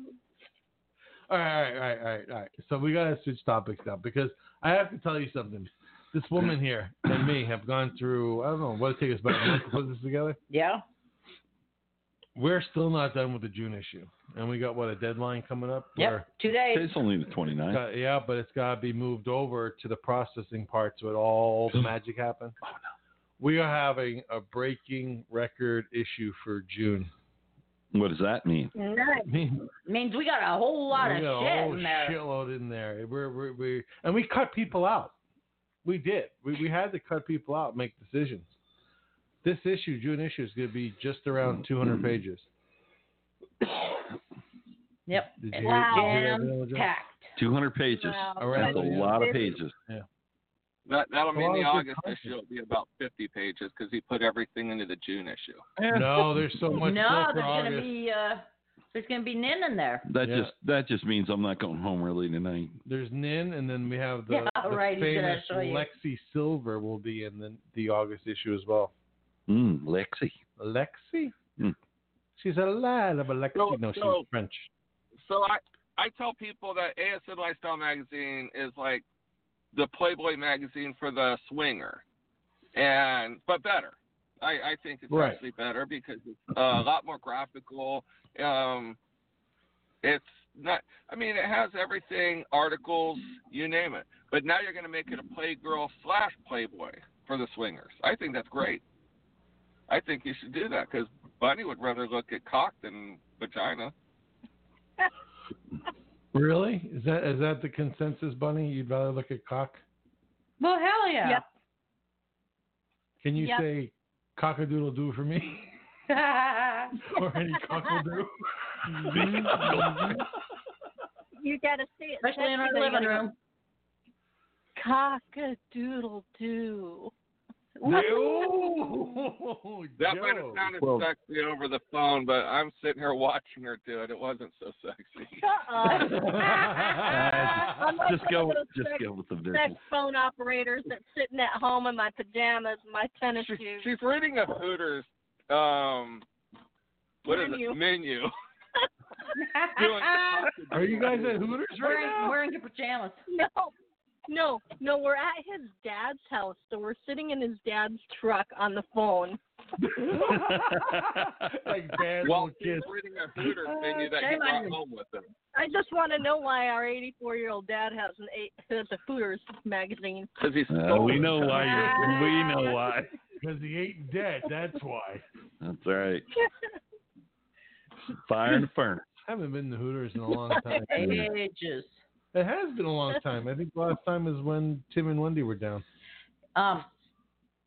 all right, all right, all right, all right. So we gotta switch topics now because I have to tell you something. This woman here and me have gone through. I don't know what it takes us about a month to put this together. Yeah. We're still not done with the June issue, and we got what a deadline coming up. where- Yep. Two days. It's only the 29th. Got- yeah, but it's got to be moved over to the processing part so it all the magic happens. Oh, no. We are having a breaking record issue for June. What does that mean? Nice. We Means we got a whole lot got of a shit whole in there. shitload in there. We're, we're, we and we cut people out. We did. We, we had to cut people out, and make decisions. This issue, June issue, is going to be just around 200 pages. Yep. Did you Wow. hear, did you hear everything, Jam Joe? packed. 200 pages. Wow. All right. That's a lot of pages. That, that'll mean Well, the it's a August concept. issue will be about 50 pages because he put everything into the June issue. No, there's so much no, stuff for there's gonna August. be uh, there's gonna be Nin in there. That Yeah. just that just means I'm not going home early tonight. There's Nin, and then we have the, Yeah, the right, he's gonna famous show you. Lexi Silver will be in the, the August issue as well. Mm, Lexi. Lexi? Hmm. She's a lot of a Lexi. No, No, no. she's French. So I, I tell people that ASN Lifestyle Magazine is like the Playboy magazine for the swinger, and but better. I, I think it's Right. actually better because it's uh, a lot more graphical. Um, it's not. I mean, it has everything, articles, you name it. But now you're going to make it a Playgirl slash Playboy for the swingers. I think that's great. I think you should do that because Bunny would rather look at cock than vagina. Really? Is that is that the consensus, Bunny? You'd rather look at cock? Well, hell yeah. Yep. Can you Yep. say cockadoodle doo for me? or any cockadoo? Mm-hmm. You gotta see it. Especially in our sexy, living you gotta room. go, Cock-a-doodle-doo. no. That Joe. might have sounded Well- sexy over the phone, but I'm sitting here watching her do it. It wasn't so sexy. Shut up. Uh, I'm like just one go of those just sex- go with the sex visual. phone operators that's sitting at home in my pajamas, my tennis She, shoes. she's reading a Hooters um what is Menu. it menu? Doing Are you guys at Hooters We're right in, now? we're in your pajamas. No, no, no. We're at his dad's house, so we're sitting in his dad's truck on the phone. like bad well, little she's kids. reading a Hooters menu that he shame on brought you. home with him. I just want to know why our 84 year old dad has an eight, has a Hooters magazine. Because he's Uh, we know why. You're, we know why. Because he ain't dead, that's why. That's all right. Fire in the furnace. I haven't been to Hooters in a long time. Ages. It has been a long time. I think the last time is when Tim and Wendy were down. Um,